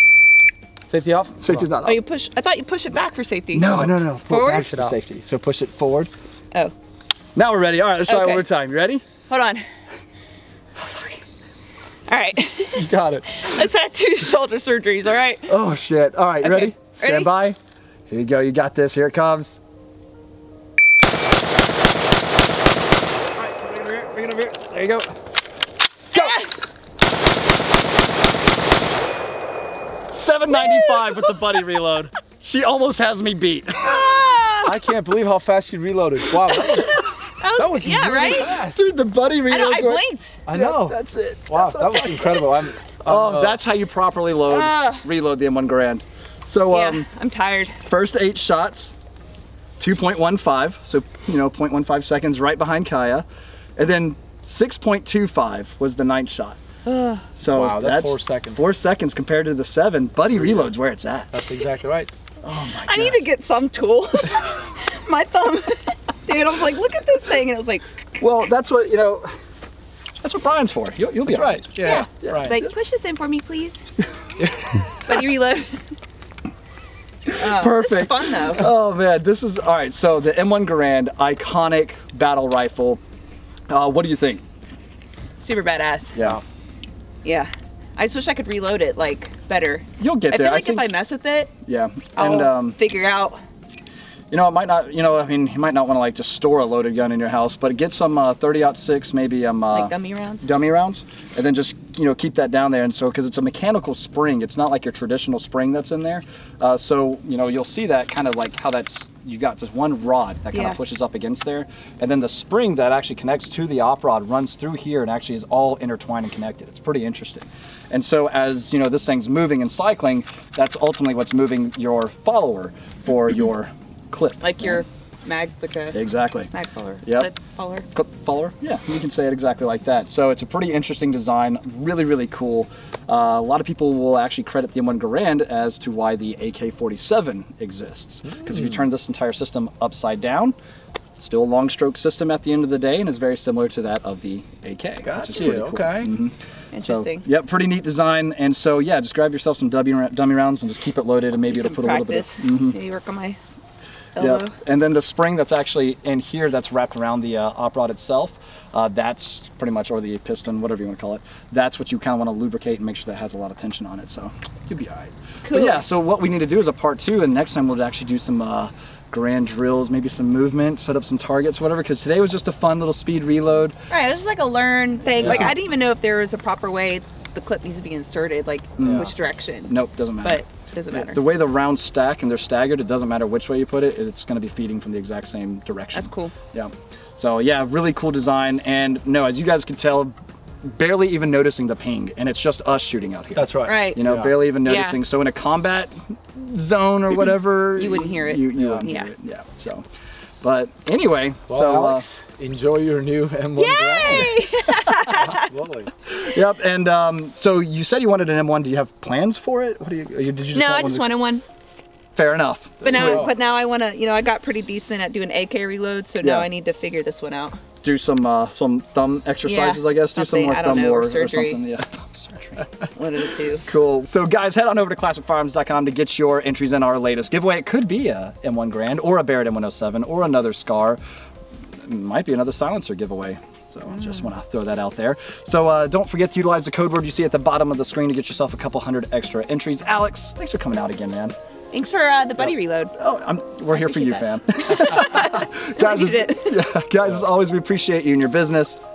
Safety off. Safety's not Oh, you push. I thought you push it back for safety. No, no, no. Forward? Push it for out. safety. So push it forward. Oh, Now we're ready. All right, let's try it Okay. one more time. You ready? hold on. All right. You got it. Let's have two shoulder surgeries, all right? Oh shit. All right, Okay, ready? Stand ready? by. Here you go. You got this. Here it comes. Bring it over here. There you go. Go. 795 with the buddy reload. She almost has me beat. Ah, I can't believe how fast you reloaded. Wow. That was, that was, yeah, really right? fast. Dude, the buddy I reload. know, I blinked. I know. That's it. wow, that was incredible. I'm, I'm, Oh, uh, that's how you properly load, Ah. reload the M1 Garand. So, Yeah, um, I'm tired. first eight shots, 2.15, so, you know, 0.15 seconds right behind Kaya. And then 6.25 was the ninth shot. So Wow, that's four seconds. Four seconds compared to the seven. Buddy reloads where it's at. That's exactly right. Oh my I need to get some tool. My thumb. Dude, I was like, look at this thing. And it was like, Well, that's what, you know, that's what Brian's for. You'll, you'll be That's all right. Yeah. Yeah. Right. like, push this in for me, please. Buddy reload. Oh, This is Perfect. fun though. Oh man, this is all right. So the M1 Garand, iconic battle rifle. Uh, what do you think? Super badass. Yeah, Yeah. I just wish I could reload it like better. you'll get I there. feel like think, if I mess with it, yeah, I'll and um, figure out. You know, it might not. You know, I mean, you might not want to like just store a loaded gun in your house, but get some uh, 30 six, maybe um, uh, Like dummy rounds. dummy rounds, and then just you know keep that down there. And so because it's a mechanical spring, it's not like your traditional spring that's in there. Uh, so you know you'll see that kind of like how that's you got this one rod that kind Yeah. of pushes up against there, and then the spring that actually connects to the op rod runs through here and actually is all intertwined and connected. It's pretty interesting. And so as you know this thing's moving and cycling, that's ultimately what's moving your follower for your clip. Like your mag, like a Exactly. mag follower. Yep. Clip follower. clip follower. Yeah, you can say it exactly like that. So it's a pretty interesting design, really, really cool. Uh, a lot of people will actually credit the M1 Garand as to why the AK-47 exists. Because if you turn this entire system upside down, it's still a long stroke system at the end of the day and is very similar to that of the AK. which Got you. cool. Okay. Mhm. So, Interesting. yep, pretty neat design. And so, yeah, just grab yourself some dummy, rounds and just keep it loaded and maybe Some it'll put a little bit of... practice. Mhm. Maybe work on my elbow. Yep. And then the spring that's actually in here that's wrapped around the uh, op rod itself, uh, that's pretty much, or the piston, whatever you want to call it, that's what you kind of want to lubricate and make sure that has a lot of tension on it. So you'll be all right. Cool. But yeah, so what we need to do is a part two, and next time we'll actually do some uh, grand drills, maybe some movement, set up some targets, whatever, because today was just a fun little speed reload. Right, it's just like a learn thing. Like I didn't even know if there was a proper way the clip needs to be inserted, like Yeah. which direction. Nope, doesn't matter. But it doesn't matter. The way the rounds stack and they're staggered, it doesn't matter which way you put it, it's going to be feeding from the exact same direction. That's cool. Yeah. So yeah, really cool design. And no, as you guys can tell, barely even noticing the ping, and it's just us shooting out here. That's right. Right. You know, Yeah. barely even Yeah. noticing. So in a combat zone or whatever, You wouldn't hear it. You, you Yeah. wouldn't Yeah. hear it. Yeah. So, but anyway, Well, so uh, enjoy your new M1 Yay! Absolutely. yep. And um, so you said you wanted an M1. Do you have plans for it? What do you? you- Did you just no, want I one just to- wanted one. Fair enough. But now, but now I want to. You know, I got pretty decent at doing AK reloads, so now I need to figure this one out. Do some uh, some thumb exercises, Yeah, I guess. Do some more thumb know, or or something. Yes, thumb surgery. One of the two. Cool. So guys, head on over to classicfirearms.com to get your entries in our latest giveaway. It could be a M1 Garand or a Barrett M107 or another Scar. It might be another silencer giveaway. So just want to throw that out there. So uh, don't forget to utilize the code word you see at the bottom of the screen to get yourself a couple hundred extra entries. Alex, thanks for coming out again, man. Thanks for uh, the buddy reload. Oh, I'm, we're here for you, appreciate fam. guys, need as, yeah, guys, as always, we appreciate you and your business.